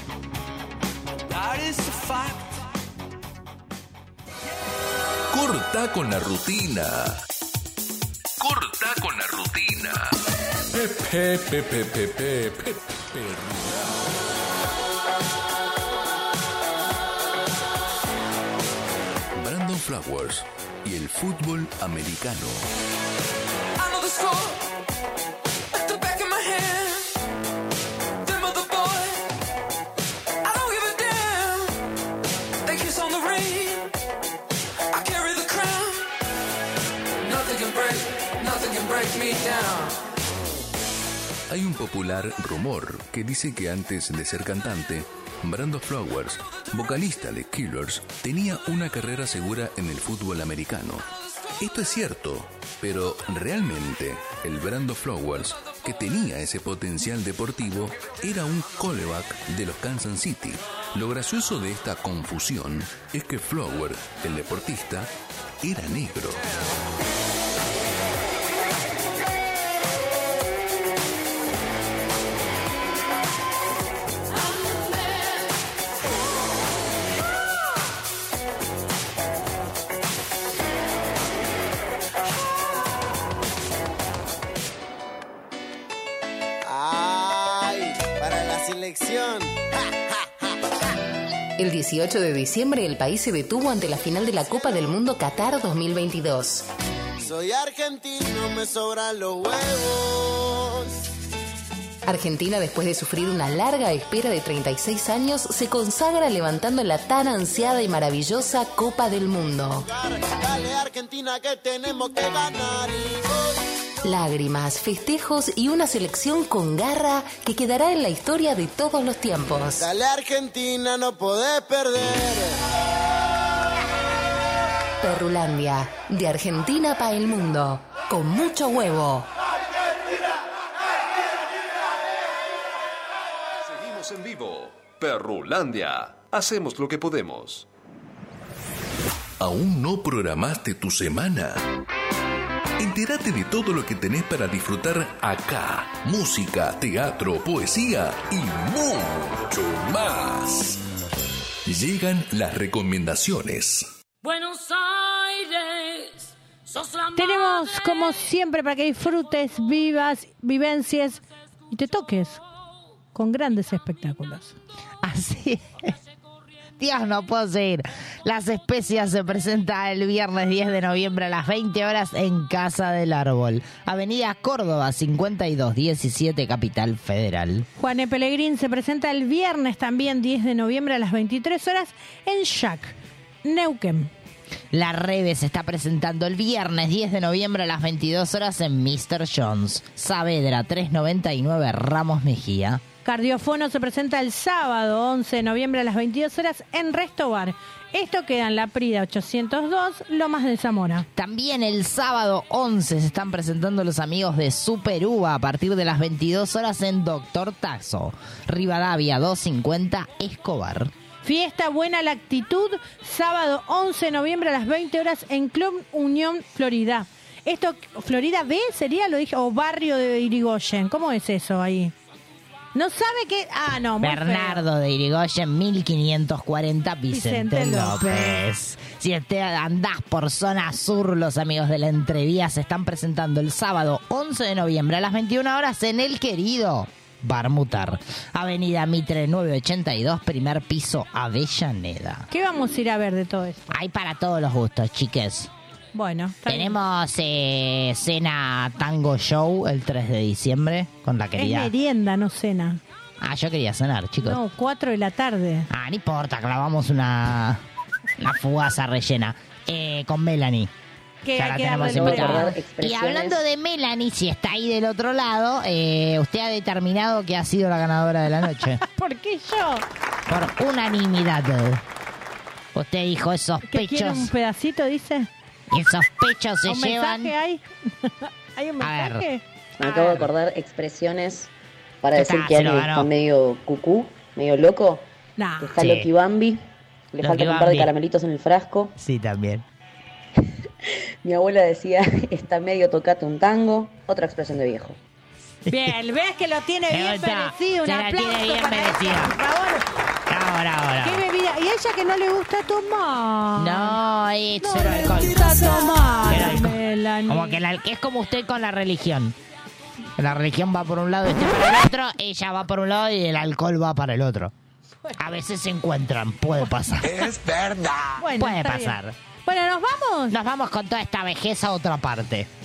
that is a fact. Corta con la rutina. Corta con la rutina. Pepe, pepe, pepe, pepe, perrula. Flowers y el fútbol americano. I know the score at the back of my hand. Them other boys, I don't give a damn. They kiss on the ring. I carry the crown. Nothing can break, nothing can break me down. Hay un popular rumor que dice que antes de ser cantante, Brando Flowers, vocalista de Killers, tenía una carrera segura en el fútbol americano. Esto es cierto, pero realmente el Brando Flowers, que tenía ese potencial deportivo, era un callback de los Kansas City. Lo gracioso de esta confusión es que Flowers, el deportista, era negro. ¡Ay! Para la selección. El 18 de diciembre el país se detuvo ante la final de la Copa del Mundo Qatar 2022. Soy argentino, me sobran los huevos. Argentina, después de sufrir una larga espera de 36 años, se consagra levantando la tan ansiada y maravillosa Copa del Mundo. Dale Argentina que tenemos que ganar. Lágrimas, festejos y una selección con garra que quedará en la historia de todos los tiempos. Dale Argentina, no podés perder. Perrulandia, de Argentina para el mundo, con mucho huevo. Seguimos en vivo. Perrulandia. Hacemos lo que podemos. ¿Aún no programaste tu semana? Entérate de todo lo que tenés para disfrutar acá. Música, teatro, poesía y mucho más. Llegan las recomendaciones. Buenos Aires, sos la Tenemos, como siempre, para que disfrutes, vivas, vivencias y te toques con grandes espectáculos. Así es. Dios, no puedo seguir. Las Especias se presenta el viernes 10 de noviembre a las 20 horas en Casa del Árbol, Avenida Córdoba 5217, Capital Federal. Juan E. Pellegrín se presenta el viernes también 10 de noviembre a las 23 horas en Shack, Neuquén. La Rebe se está presentando el viernes 10 de noviembre a las 22 horas en Mr. Jones, Saavedra 399 Ramos Mejía. Cardiofono se presenta el sábado 11 de noviembre a las 22 horas en Restobar. Esto queda en la Prida 802, Lomas de Zamora. También el sábado 11 se están presentando los amigos de Super Uva a partir de las 22 horas en Doctor Taxo, Rivadavia 250 Escobar. Fiesta Buena la Actitud, sábado 11 de noviembre a las 20 horas en Club Unión Florida. Esto, Florida B sería, lo dije, o barrio de Irigoyen. ¿Cómo es eso ahí? No sabe qué. Ah, no, muy feo. Bernardo de Irigoyen, 1540 Vicente, Vicente López. Si este andás por zona sur, los amigos de la entrevía se están presentando el sábado 11 de noviembre a las 21 horas en El Querido Barmutar, Avenida Mitre 982, primer piso, Avellaneda. ¿Qué vamos a ir a ver de todo esto? Hay para todos los gustos, chiques. Bueno, está bien. Tenemos eh, cena Tango Show el 3 de diciembre con la es querida. merienda, no cena. Ah, yo quería cenar, chicos. No, 4 de la tarde. Ah, no importa, clavamos una, una fugaza rellena. Eh, con Melanie. Que Ya hay la que tenemos darle el invitada. valor. Y hablando de Melanie, si está ahí del otro lado, eh, usted ha determinado que ha sido la ganadora de la noche. ¿Por qué yo? por unanimidad. Usted dijo esos ¿Que quiere un pechos. pedacito, dice? Esos pechos se ¿Un llevan. mensaje hay? ¿Hay un mensaje? Me acabo de acordar expresiones para Ya decir está, que se lo alguien ganó. está medio cucú, medio loco. Nah. Que está Sí. Loki Bambi. Le Loki falta un par de Bambi. caramelitos en el frasco. Sí, también. Mi abuela decía, está medio tocate un tango. Otra expresión de viejo. Bien, ves que lo tiene Me bien gusta. merecido. Un Se la aplauso tiene bien para ella, merecida. por favor. Ahora, ahora. Qué bebida. Y ella que no le gusta tomar. No, es cero le alcohol. gusta tomar, Cero alcohol. Melanie. Como que el al- es como usted con la religión. La religión va por un lado, usted para el otro, ella va por un lado y el alcohol va para el otro. A veces se encuentran, puede pasar. Bueno, puede está bien. pasar. Bueno, nos vamos. Nos vamos con toda esta vejez a otra parte.